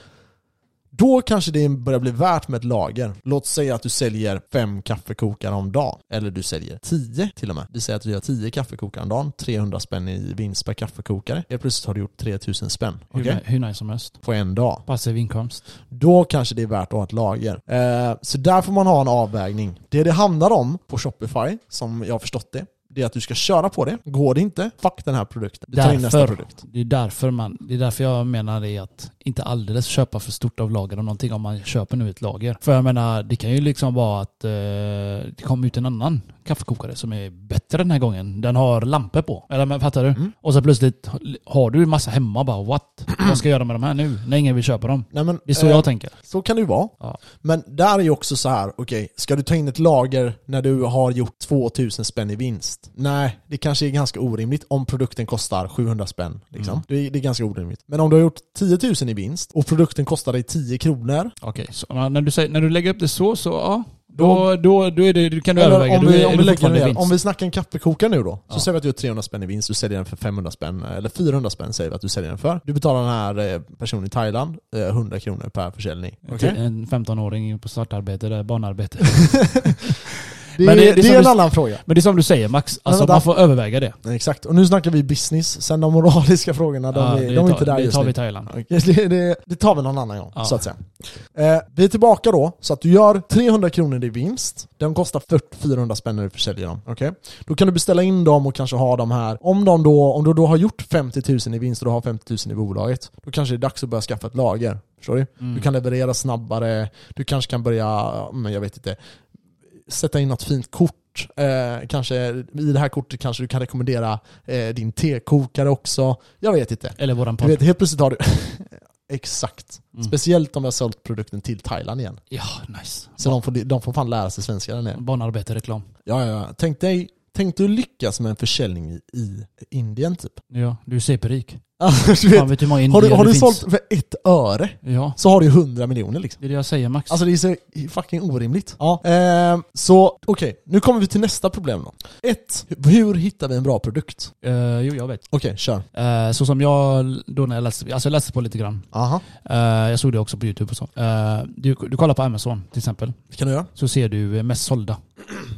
Då kanske det börjar bli värt med ett lager. Låt säga att du säljer fem kaffekokare om dagen. Eller du säljer tio till och med. Vi säger att du gör tio kaffekokare om dagen. 300 spänn i vinst per kaffekokare. Helt plötsligt har du gjort 3000 spänn. Hur, okej? hur nice som helst. På en dag. Passiv inkomst. Då kanske det är värt att ha ett lager. Eh, så där får man ha en avvägning. Det det handlar om på Shopify, som jag har förstått det, det är att du ska köra på det. Går det inte, fuck den här produkten. Du tar in nästa Därför. produkt. Det är därför man, det är därför jag menar det att inte alldeles köpa för stort av lager av någonting om man köper nu ett lager. För jag menar, det kan ju liksom vara att eh, det kommer ut en annan kaffekokare som är bättre den här gången. Den har lampor på. Eller men fattar du? Mm. Och så plötsligt har du en massa hemma bara what? Vad ska jag göra med de här nu? När ingen vill köpa dem. Nej, men, Det är så eh, jag tänker. Så kan det ju vara. Ja. Men där är ju också så här, okej, ska du ta in ett lager när du har gjort 2000 spänn i vinst? Nej, det kanske är ganska orimligt om produkten kostar 700 spänn. Liksom. Mm. Det, är, det är ganska orimligt. Men om du har gjort 10 000 i vinst och produkten kostar dig 10 kronor, Okej, så när, du säger, när du lägger upp det så, så ja. Då, då, då är det, du kan du Eller överväga. om, Då vi, är- om, vi är du lägger fortfarande i ner, vinst. om vi snackar en kaffekokare nu då, så Ja. säger vi att du har 300 spänn i vinst, du säljer den för 500 spänn, eller 400 spänn säger vi att du säljer den för. Du betalar den här eh, personen i Thailand eh, 100 kronor per försäljning. Till En 15-åring på svartarbete, eller barnarbete. Det, Men det- det är- är det som är en du- annan fråga. Men det är som du säger Max, Men alltså vänta. man får överväga det. Exakt, och nu snackar vi business, sen de moraliska frågorna, de, Ja, är, de det är tar- inte där Det just tar vi nu. i Thailand. Okej, Det, det, det tar vi någon annan gång, Ja. så att säga. Eh, vi är tillbaka då, så att du gör 300 kronor i vinst. De kostar 40 400 spänn när du försäljer dem. Okay? Då kan du beställa in dem och kanske ha dem här. Om, de då, om du då har gjort 50 000 i vinst och du har 50 000 i bolaget, då kanske det är dags att börja skaffa ett lager. Förstår du? Mm. Du kan leverera snabbare, du kanske kan börja, men jag vet inte, sätta in något fint kort. Eh, kanske, I det här kortet kanske du kan rekommendera eh, din tekokare också. Jag vet inte. Eller våran Du podd. vet, helt plötsligt har du... Exakt. Mm. Speciellt om jag har sålt produkten till Thailand igen. Ja, nice. Så de, får, de får fan lära sig svenska den igen. Barnarbete, reklam. Ja, ja, ja. Tänk dig, tänk du lyckas med en försäljning i, i Indien typ. Ja, du är superrik. Alltså, du Fan vet, vet du hur många har du, indier har det du finns? sålt för ett öre Ja, så har du 100 miljoner liksom. det är det jag säger Max. Alltså det är så fucking orimligt. Ja. Ehm, så okej, nu kommer vi till nästa problem då. Ett, hur hittar vi en bra produkt? Eh, jo, jag vet. Okej, kör. Eh, så som jag, då när jag läste, alltså jag läste på lite grann. Aha. Eh, jag såg det också på YouTube och så. Eh, du, du kollar på Amazon till exempel. Det kan du göra. Så ser du eh, mest sålda.